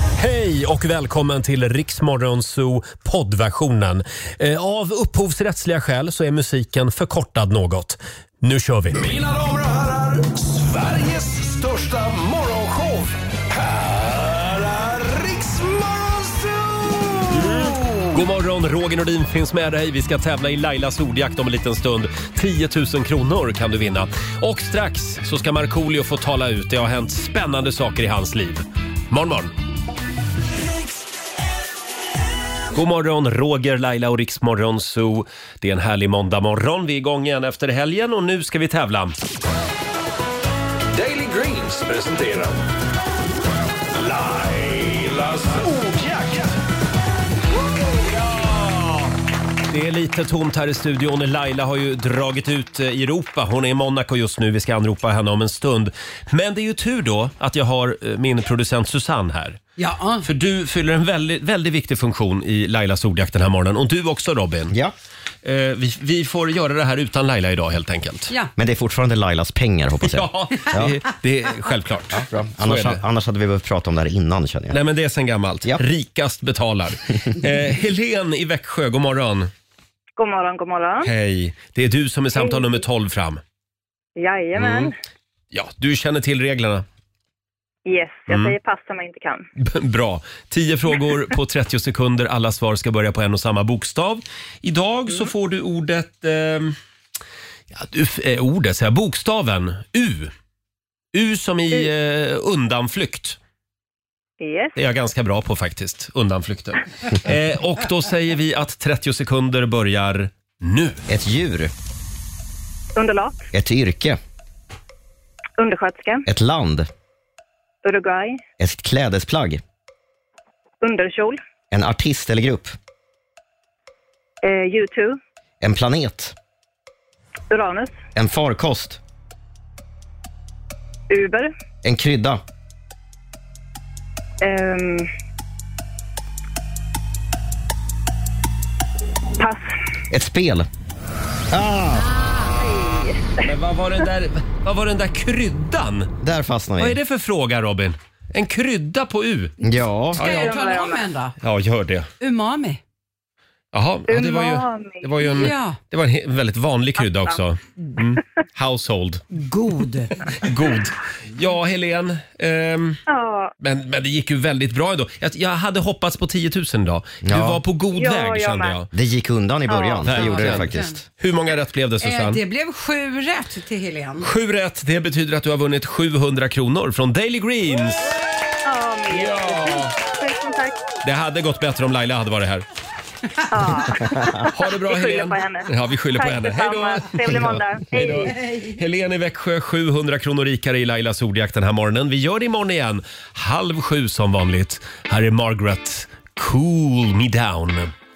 Hej och välkommen till Riksmorgonzoo poddversionen. Eh, Av upphovsrättsliga skäl så är musiken förkortad något. Nu kör vi! Mina damer och herrar, Sveriges största morgonshow. Här är Riksmorgonzoo! God morgon, Roger Nordin finns med dig. Vi ska tävla i Lailas ordjakt om en liten stund. 10 000 kronor kan du vinna. Och strax så ska Markoolio få tala ut. Det har hänt spännande saker i hans liv. Morgon, morgon! God morgon, Roger, Laila och Riksmorgon Zoo. Det är en härlig måndagmorgon. Vi är igång igen efter helgen och nu ska vi tävla. Daily Greens presenterar Lailas ordjakt. Det är lite tomt här i studion. Laila har ju dragit ut eh, i Europa. Hon är i Monaco just nu. Vi ska anropa henne om en stund. Men det är ju tur då att jag har eh, min producent Susanne här. Ja, För du fyller en väldigt, väldigt viktig funktion i Lailas ordjakt den här morgonen. Och du också Robin. Ja, Eh, vi, vi får göra det här utan Laila idag helt enkelt. ja. men det är fortfarande Lailas pengar hoppas jag. Ja, Det, det är självklart. Bra. Så Annars, är det. annars hade vi behövt prata om det här innan känner jag. Nej men det är sen gammalt. Ja. Rikast betalar. Eh, Helen i Växjö, god morgon. God morgon, god morgon. Hej. Det är du som är samtal nummer 12 fram. Jajamän. Mm. Mm. Ja, du känner till reglerna. Yes, jag säger pass som jag inte kan. Bra. 10 frågor på 30 sekunder. Alla svar ska börja på en och samma bokstav. Idag så får du ordet... Eh, ja, du, eh, ordet, säger jag. Bokstaven U. U som i eh, undanflykt. Yes, Det är jag ganska bra på faktiskt. Undanflykter. Eh, och då säger vi att 30 sekunder börjar nu. Ett djur, underlag, ett yrke, undersköterska, ett land, Uruguay, ett klädesplagg, underkjol, en artist eller grupp, eh, U2, en planet, Uranus, en farkost, Uber, en krydda, ehm, pass, ett spel, Ah! Men vad var den där, vad var den där kryddan? där fastnar Vad är vi. det för fråga Robin? En krydda på U? Ja, Ska jag Ja, tala ja. om en då? Ja, gör det. Umami. Jaha, ja, det var ju, Umami. det var ju en, Ja. det var en he- väldigt vanlig krydda också. Mm. Household. God. God. Ja, Helen. ehm, ja, men, men det gick ju väldigt bra ändå. Jag, jag hade hoppats på 10 000 idag. Du Ja. var på god Ja, jag väg kände med. jag. det gick undan i början. Ja, det gjorde det verkligen. faktiskt. Hur många rätt blev det Eh, Susanne? det blev sju rätt till Helene. Sju rätt. Det betyder att du har vunnit 700 kronor från Daily Greens. ja, men Ja. tusen tack. Det hade gått bättre om Laila hade varit här. Ah. Ha det bra Vi skyller Helen. på henne. Ja, vi skyller Tack på henne. Hej då. detsamma. Trevlig måndag. Hej då. Helen i Växjö, 700 kronor rikare i Lailas ordjakt den här morgonen. Vi gör det imorgon igen, halv sju som vanligt. Här är Margaret, Cool Me Down.